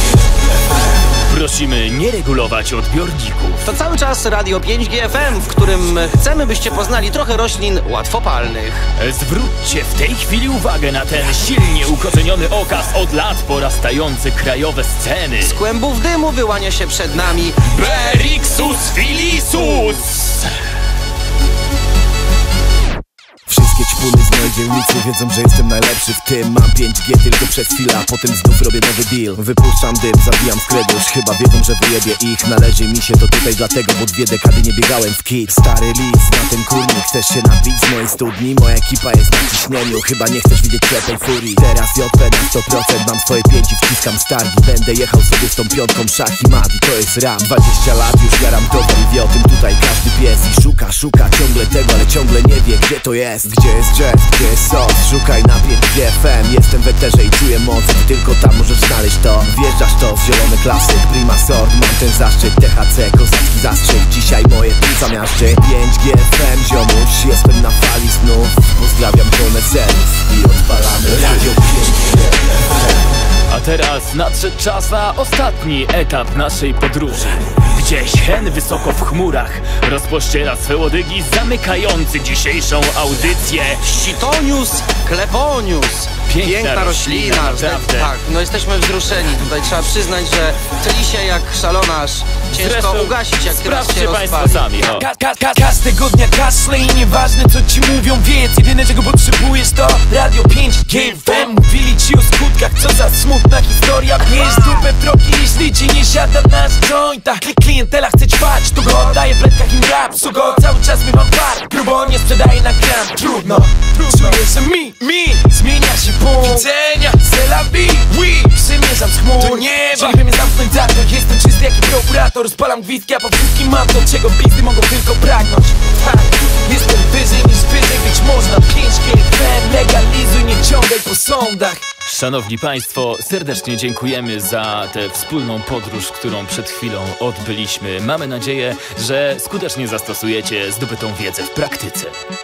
Prosimy nie regulować odbiorników. To cały czas Radio 5G FM, w którym chcemy, byście poznali trochę roślin łatwopalnych. Zwróćcie w tej chwili uwagę na ten silnie ukorzeniony okaz od lat porastający krajowe sceny. Z kłębów dymu wyłania się przed nami Berixus filisus! Dzielnicy wiedzą, że jestem najlepszy w tym. Mam 5G tylko przez chwilę, a potem znów robię nowy deal. Wypuszczam dym, zabijam skredusz, chyba wiedzą, że wyjebie ich. Należy mi się to tutaj dlatego, bo dwie dekady nie biegałem w kit. Stary lis na tym kurnie, chcesz się nabić z mojej studni? Moja ekipa jest na ciśnieniu, chyba nie chcesz widzieć ślepej furii. Teraz JP na 100%, mam swoje pięć i wciskam stargi Będę jechał sobie z tą piątką szach i mat i to jest ram. 20 lat już jaram towar i wie o tym tutaj każdy pies. I szuka, szuka ciągle tego, ale ciągle nie wie gdzie to jest. Gdzie jest jazz, gdzie jest sos, szukaj na 5G FM Jestem w eterze i czuję moc, tylko tam możesz znaleźć to. Wjeżdżasz to, zielony klasyk, prima sort. Mam ten zaszczyt, THC, kozacki zastrzyk. Dzisiaj moje pizza miażdży 5G FM, ziomuś, jestem na fali znów Pozdrawiam żonę serów i odpalamy Radio 5G A teraz nadszedł czas na ostatni etap naszej podróży. Gdzieś hen wysoko w chmurach rozpościera swe łodygi zamykający dzisiejszą audycję Ścitonius kleponius. Piękna roślina, roślina. naprawdę. Tak, no jesteśmy wzruszeni. Tutaj trzeba przyznać, że tli się jak szalona, aż ciężko Zresztą ugasić, jak teraz się sprawdźcie państwo sami o. Ka ka ka każdego dnia kaszle i nieważne co ci mówią Wiedz, jedyne czego potrzebujesz to Radio 5 GFM Ci o skutkach, co za smutna historia. Bierz dupę w drogi, jeśli ci nie siada nasz jointach Klientela chce ćpać, to go oddaje w pletkach im rap So go cały czas mywam far, próbo nie sprzedaje na gram. Trudno, czuję, że mi, mi Zmienia się punkt widzenia. Cela oui, przymierzam z chmur. Do nieba Żeby mnie zamknąć za to, jestem czysty jak prokurator. Spalam gwizdki, a po wszystkim mam to, czego pizdy mogą tylko pragnąć. Tak, jestem wyżej niż wyżej być można. 5G FM, legalizuj, nie ciągaj po sądach Szanowni Państwo, serdecznie dziękujemy za tę wspólną podróż, którą przed chwilą odbyliśmy. Mamy nadzieję, że skutecznie zastosujecie zdobytą wiedzę w praktyce.